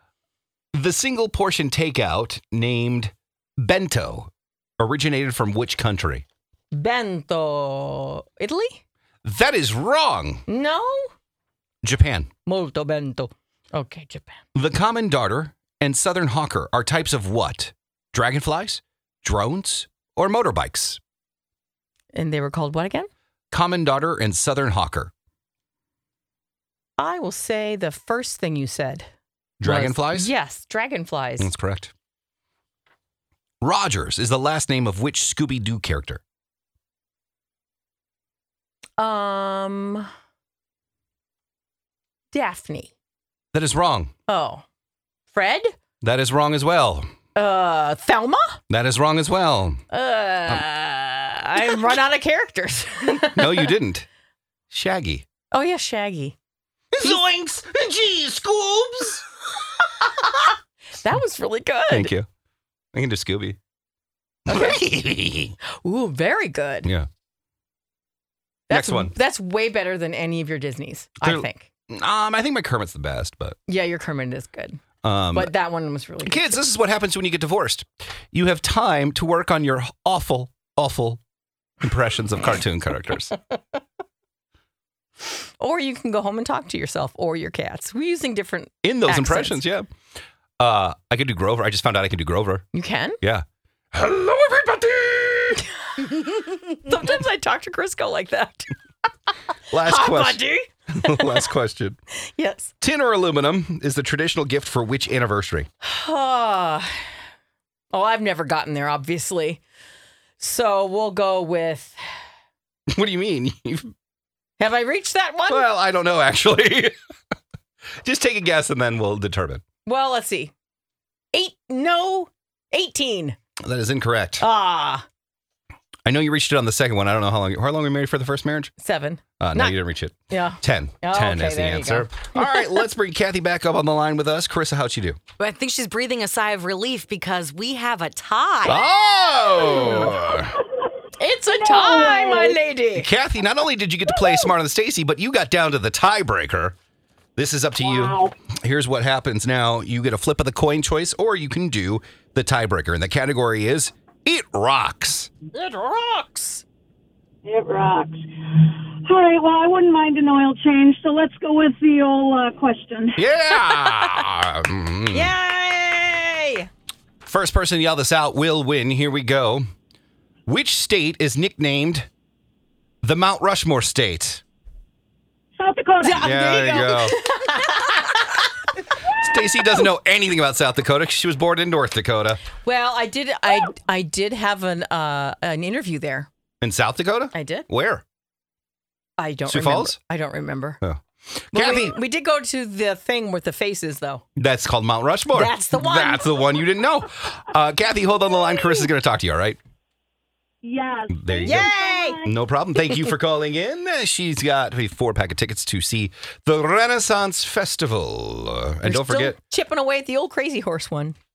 the single portion takeout named bento originated from which country? Bento. Italy? That is wrong. No? Japan. Molto bento. Okay, Japan. The common darter and southern hawker are types of what? Dragonflies, drones, or motorbikes? And they were called what again? Common darter and southern hawker. I will say the first thing you said. was- Dragonflies? yes, dragonflies. That's correct. Rogers is the last name of which Scooby Doo character? Um, Daphne. That is wrong. Oh, Fred. That is wrong as well. Uh, Thelma. That is wrong as well. Uh, I've run out of characters. No, you didn't. Shaggy. oh yeah, Shaggy. Zoinks! Gee, Scoobs! That was really good. Thank you. I can do Scooby. Um, Ooh, very good. yeah. That's, Next one. That's way better than any of your Disneys, I Clear- think. Um, I think my Kermit's the best, but Yeah, your Kermit is good, um, but that one was really good. kids, this is what happens when you get divorced. You have time to work on your awful, awful impressions of cartoon characters. Or you can go home and talk to yourself or your cats. We're using different. In those Accents. impressions, yeah. Uh, I could do Grover. I just found out I could do Grover. You can. Yeah. Hello, everybody. Sometimes I talk to Crisco like that. Last Hi, question. buddy. Last question. Yes. Tin or aluminum is the traditional gift for which anniversary? oh, I've never gotten there, obviously. So we'll go with. What do you mean? You've- Have I reached that one? well, I don't know actually. Just take a guess and then we'll determine. Well, let's see. Eight, no, 18. That is incorrect. Ah, I know you reached it on the second one. I don't know how long. How long were you married for the first marriage? seven. Uh, no, Not- you didn't reach it. Yeah. Ten. Oh, Ten okay, is the there you go. answer. All right, let's bring Kathy back up on the line with us. Carissa, how'd she do? But I think she's breathing a sigh of relief because we have a tie. Oh! It's a tie, my lady. Kathy, not only did you get to play Smarter Than Stacy, but you got down to the tiebreaker. This is up to you. Wow. Here's what happens now you get a flip of the coin choice, or you can do the tiebreaker. And the category is It Rocks. It rocks. It rocks. All right, well, I wouldn't mind an oil change, so let's go with the old uh, question. Yeah! Mm. Yay. First person to yell this out will win. Here we go. Which state is nicknamed the Mount Rushmore State? South Dakota. Oh, Yeah, there you go. Stacy doesn't know anything about South Dakota 'cause she was born in North Dakota. Well, I did. I I did have an uh an interview there. In South Dakota? I did. Where? I don't. Sioux remember. Falls? I don't remember. Oh. But Kathy, we, we did go to the thing with the faces, though. that's called Mount Rushmore. That's the one. That's the one you didn't know. Uh, Kathy, hold on the line. Carissa's going to talk to you, all right? Yes. There you go. Yay! No problem. Thank you for calling in. Uh, She's got a four pack of tickets to see the Renaissance Festival. Uh, And don't forget, chipping away at the old crazy horse one.